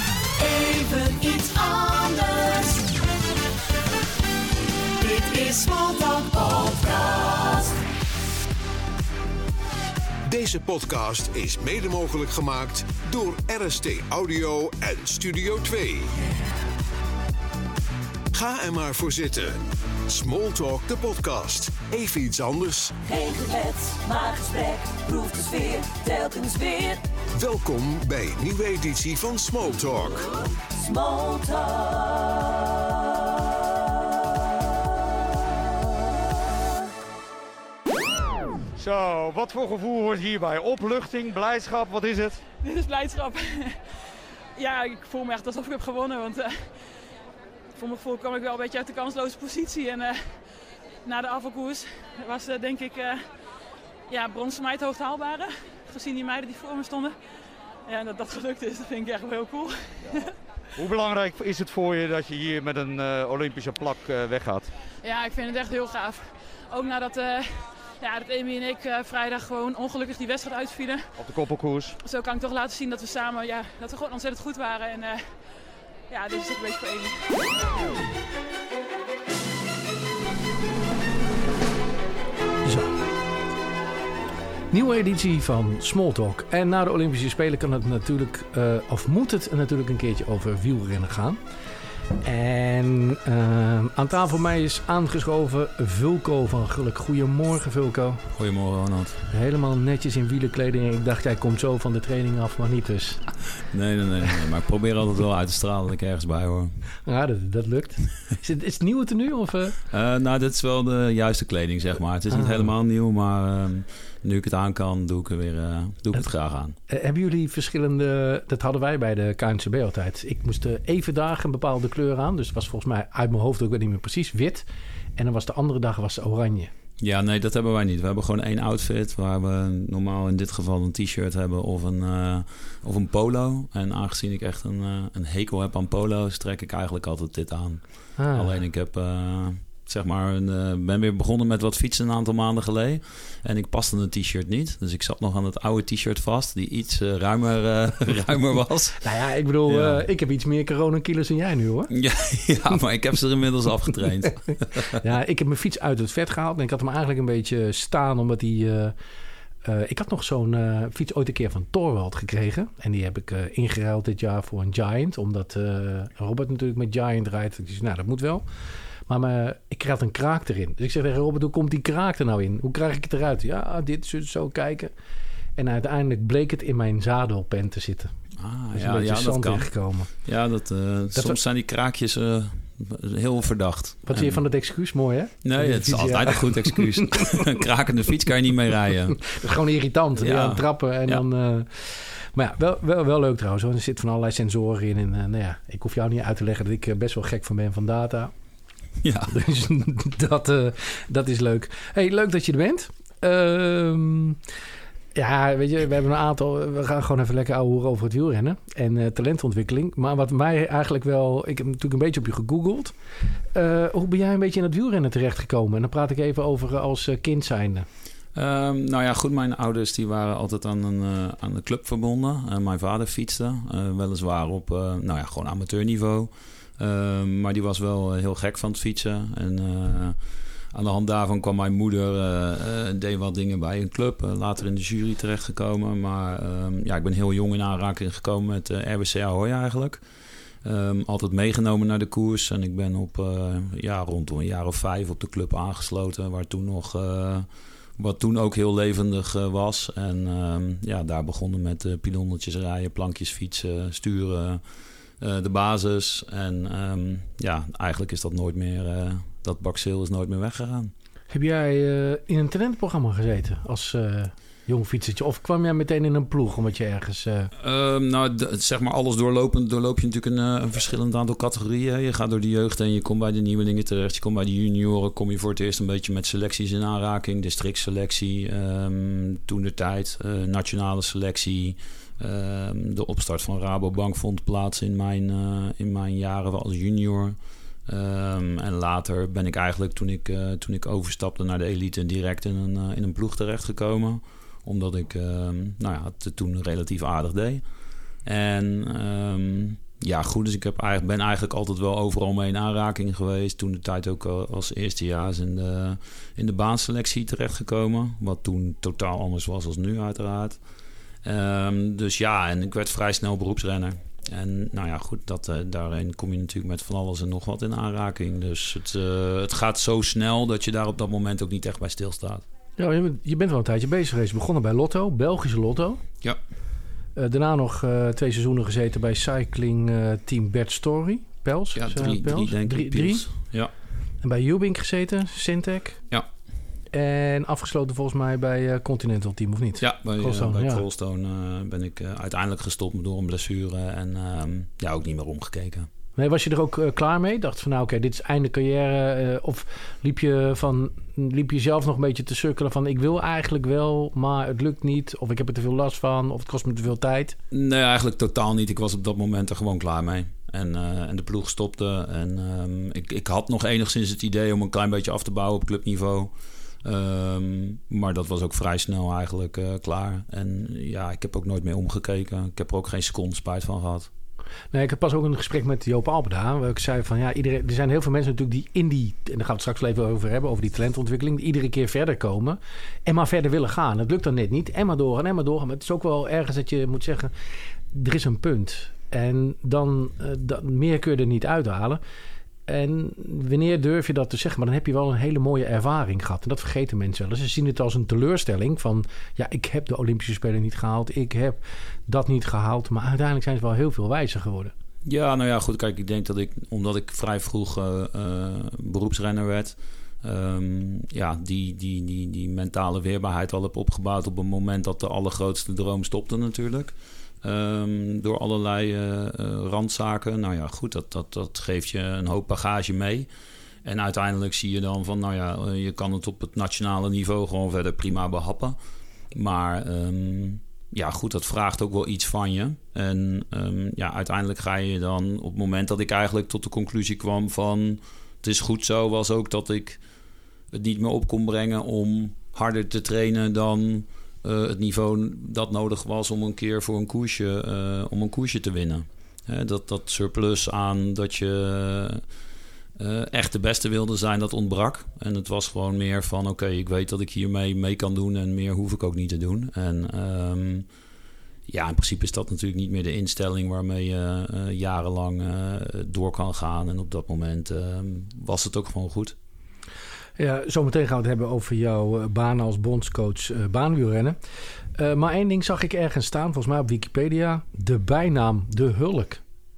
Even iets anders. Dit is Smalltalk Podcast. Deze podcast is mede mogelijk gemaakt door RST Audio en Studio 2. Ga er maar voor zitten. Smalltalk de podcast. Even iets anders. Geen gebed, maar gesprek. Proef de sfeer, telkens weer. Welkom bij een nieuwe editie van Smalltalk. Smalltalk. Zo, wat voor gevoel hoort hierbij? Opluchting, blijdschap, wat is het? Dit is blijdschap. ja, ik voel me echt alsof ik heb gewonnen. Want uh, voor mijn gevoel kwam ik wel een beetje uit de kansloze positie. En uh, na de afvalkoers was uh, denk ik ja, brons voor mij het hoogst haalbare. Gezien die meiden die voor me stonden. Ja, dat dat gelukt is, dat vind ik echt wel heel cool. Ja. Hoe belangrijk is het voor je dat je hier met een Olympische plak weggaat? Ja, ik vind het echt heel gaaf. Ook nadat ja, dat Amy en ik uh, vrijdag gewoon ongelukkig die wedstrijd uitvielen. Op de koppelkoers. Zo kan ik toch laten zien dat we samen, ja, dat we gewoon ontzettend goed waren. En uh, ja, dit is een beetje voor. Zo. Nieuwe editie van Smalltalk. En na de Olympische Spelen kan het natuurlijk, uh, of moet het natuurlijk een keertje over wielrennen gaan. En uh, aan tafel mij is aangeschoven Vulko van Geluk. Goedemorgen Vulko. Goedemorgen Ronald. Helemaal netjes in wielenkleding. Ik dacht, jij komt zo van de training af, maar niet dus. Nee, nee, nee. nee. Maar ik probeer altijd wel uit te stralen dat ik ergens bij hoor. Ja, dat, dat lukt. Is het, is het nieuwe tenue? Of, uh? Uh, nou, dit is wel de juiste kleding, zeg maar. Het is niet ah. helemaal nieuw, maar nu ik het aan kan, doe ik, er weer, uh, doe ik het graag aan. Uh, hebben jullie verschillende... Dat hadden wij bij de KNCB altijd. Ik moest even dagen een bepaalde kleur aan. Dus het was volgens mij uit mijn hoofd ook niet meer precies wit. En dan was de andere dag was oranje. Ja, nee, dat hebben wij niet. We hebben gewoon één outfit waar we normaal in dit geval een t-shirt hebben of een, uh, of een polo. En aangezien ik echt een, uh, een hekel heb aan polo's, trek ik eigenlijk altijd dit aan. Ah. Alleen ik heb uh, zeg maar, uh, ben weer begonnen met wat fietsen een aantal maanden geleden. En ik paste een t-shirt niet. Dus ik zat nog aan het oude t-shirt vast, die iets uh, ruimer, uh, ruimer was. nou ja, ik bedoel, ja. ik heb iets meer coronakilo's dan jij nu hoor. Ja, ja, maar ik heb ze er inmiddels afgetraind. ja, ik heb mijn fiets uit het vet gehaald. En ik had hem eigenlijk een beetje staan, omdat die... ik had nog zo'n fiets ooit een keer van Torwald gekregen. En die heb ik ingeruild dit jaar voor een Giant. Omdat Robert natuurlijk met Giant rijdt. Dus nou, dat moet wel. Maar me, ik krijg een kraak erin. Dus ik zeg tegen Robert, hoe komt die kraak er nou in? Hoe krijg ik het eruit? Ja, dit, zo, zo kijken. En uiteindelijk bleek het in mijn zadelpen te zitten. Ah, dus ja, een ja. Gekomen. Ja, dat, uh, dat soms zijn die kraakjes uh, heel verdacht. Wat vind je van dat excuus? Mooi, hè? Nee, het is altijd een goed excuus. een krakende fiets kan je niet mee rijden. dat is gewoon irritant. Ja. aan het trappen en ja. dan... Uh, maar ja, wel, wel, wel leuk trouwens. Hoor. Er zit van allerlei sensoren in. En nou ja, ik hoef jou niet uit te leggen dat ik best wel gek van ben van data. Ja. Dus dat, uh, dat is leuk. Hey, leuk dat je er bent. Uh, ja, weet je, we hebben een aantal... We gaan gewoon even lekker ouwe over het wielrennen. En uh, talentontwikkeling. Maar wat mij eigenlijk wel... Ik heb natuurlijk een beetje op je gegoogeld. Uh, hoe ben jij een beetje in het wielrennen terechtgekomen? En dan praat ik even over als kind zijnde. Um, nou ja, goed, mijn ouders die waren altijd aan een, uh, aan de club verbonden. Uh, mijn vader fietste, uh, weliswaar op nou ja, gewoon amateurniveau. Uh, maar die was wel heel gek van het fietsen. En uh, aan de hand daarvan kwam mijn moeder, uh, deed wat dingen bij een club. later in de jury terechtgekomen. Maar ehm, ja, ik ben heel jong in aanraking gekomen met RBC Ahoy eigenlijk. Um, altijd meegenomen naar de koers. En ik ben op ja, rondom een jaar of vijf op de club aangesloten. Waar toen nog wat toen ook heel levendig was. En ja, daar begonnen met pilonnetjes rijden, plankjes fietsen, sturen, uh, de basis. En um, ja, eigenlijk is dat nooit meer, dat bakseel is nooit meer weggegaan. Heb jij in een talentenprogramma gezeten als jong fietsertje? Of kwam jij meteen in een ploeg omdat je ergens... Uh... Um, nou, zeg maar alles doorlopend doorloop je natuurlijk een, een, verschillend aantal categorieën. Je gaat door de jeugd en je komt bij de nieuwelingen terecht. Je komt bij de junioren, kom je voor het eerst een beetje met selecties in aanraking. Districtselectie, um, toen de tijd, uh, nationale selectie... Um, de opstart van Rabobank vond plaats in mijn, uh, in mijn jaren als junior. Ehm, en later ben ik eigenlijk, toen ik, eh, toen ik overstapte naar de elite, direct in een, eh, in een ploeg terechtgekomen. Omdat ik ehm, nou ja, het toen relatief aardig deed. En ehm, ja, goed, dus ik heb eigenlijk, ben eigenlijk altijd wel overal mee in aanraking geweest. Toen de tijd ook als eerstejaars in de, in de baanselectie terechtgekomen. Wat toen totaal anders was als nu, uiteraard. Dus ja, en ik werd vrij snel beroepsrenner. En nou ja, goed, dat, uh, daarin kom je natuurlijk met van alles en nog wat in aanraking. Dus het, uh, het gaat zo snel dat je daar op dat moment ook niet echt bij stilstaat. Ja, je bent, je bent wel een tijdje bezig geweest. Begonnen bij Lotto, Belgische Lotto. Ja. Uh, daarna nog twee seizoenen gezeten bij cycling team Bert Story. Pels. Ja, drie, Pels. drie denk ik. Drie? Ja. En bij Jubink gezeten, Syntec. Ja. En afgesloten volgens mij bij uh, Continental Team, of niet? Ja, bij Coldstone, uh, bij ja. ben ik uiteindelijk gestopt door een blessure. En ehm, ja, ook niet meer omgekeken. Nee, was je er ook klaar mee? Dacht van nou oké, dit is einde carrière. of liep je, van, liep je zelf nog een beetje te sukkelen van ik wil eigenlijk wel, maar het lukt niet. Of ik heb er te veel last van, of het kost me te veel tijd? Nee, eigenlijk totaal niet. Ik was op dat moment er gewoon klaar mee. En, en de ploeg stopte. En um, ik, ik had nog enigszins het idee om een klein beetje af te bouwen op clubniveau. Um, maar dat was ook vrij snel eigenlijk uh, klaar. En ja, ik heb ook nooit meer omgekeken. Ik heb er ook geen seconde spijt van gehad. Nee, ik heb pas ook een gesprek met Joop Albeda. Waar ik zei van ja, iedereen, er zijn heel veel mensen natuurlijk die in die, en daar gaan we het straks even over hebben, over die talentontwikkeling, die iedere keer verder komen en maar verder willen gaan. Het lukt dan net niet. En maar doorgaan, en maar doorgaan. Maar het is ook wel ergens dat je moet zeggen, er is een punt. En dan, uh, dan meer kun je er niet uithalen. En wanneer durf je dat te zeggen? Maar dan heb je wel een hele mooie ervaring gehad. En dat vergeten mensen wel eens. Ze zien het als een teleurstelling van... ja, ik heb de Olympische Spelen niet gehaald. Ik heb dat niet gehaald. Maar uiteindelijk zijn ze wel heel veel wijzer geworden. Ja, nou ja, goed. Kijk, ik denk dat ik... omdat ik vrij vroeg uh, uh, beroepsrenner werd... Um, ja, die, die, die, die mentale weerbaarheid al heb opgebouwd... op een moment dat de allergrootste droom stopte natuurlijk... Um, door allerlei uh, randzaken. Nou ja, goed, dat, dat, dat geeft je een hoop bagage mee. En uiteindelijk zie je dan van, nou ja, uh, je kan het op het nationale niveau gewoon verder prima behappen. Maar um, ja, goed, dat vraagt ook wel iets van je. En um, ja, uiteindelijk ga je dan, op het moment dat ik eigenlijk tot de conclusie kwam van, het is goed zo, was ook dat ik het niet meer op kon brengen om harder te trainen dan het niveau dat nodig was om een keer voor een koersje, uh, om een koersje te winnen. Dat, dat surplus aan dat je uh, echt de beste wilde zijn, dat ontbrak. En het was gewoon meer van: oké, ik weet dat ik hiermee mee kan doen en meer hoef ik ook niet te doen. En um, ja, in principe is dat natuurlijk niet meer de instelling waarmee je jarenlang door kan gaan. En op dat moment ehm, was het ook gewoon goed. Ja, zometeen gaan we het hebben over jouw eh, baan als bondscoach uh, baanwielrennen. Uh, maar één ding zag ik ergens staan, volgens mij op Wikipedia. De bijnaam De Hulk.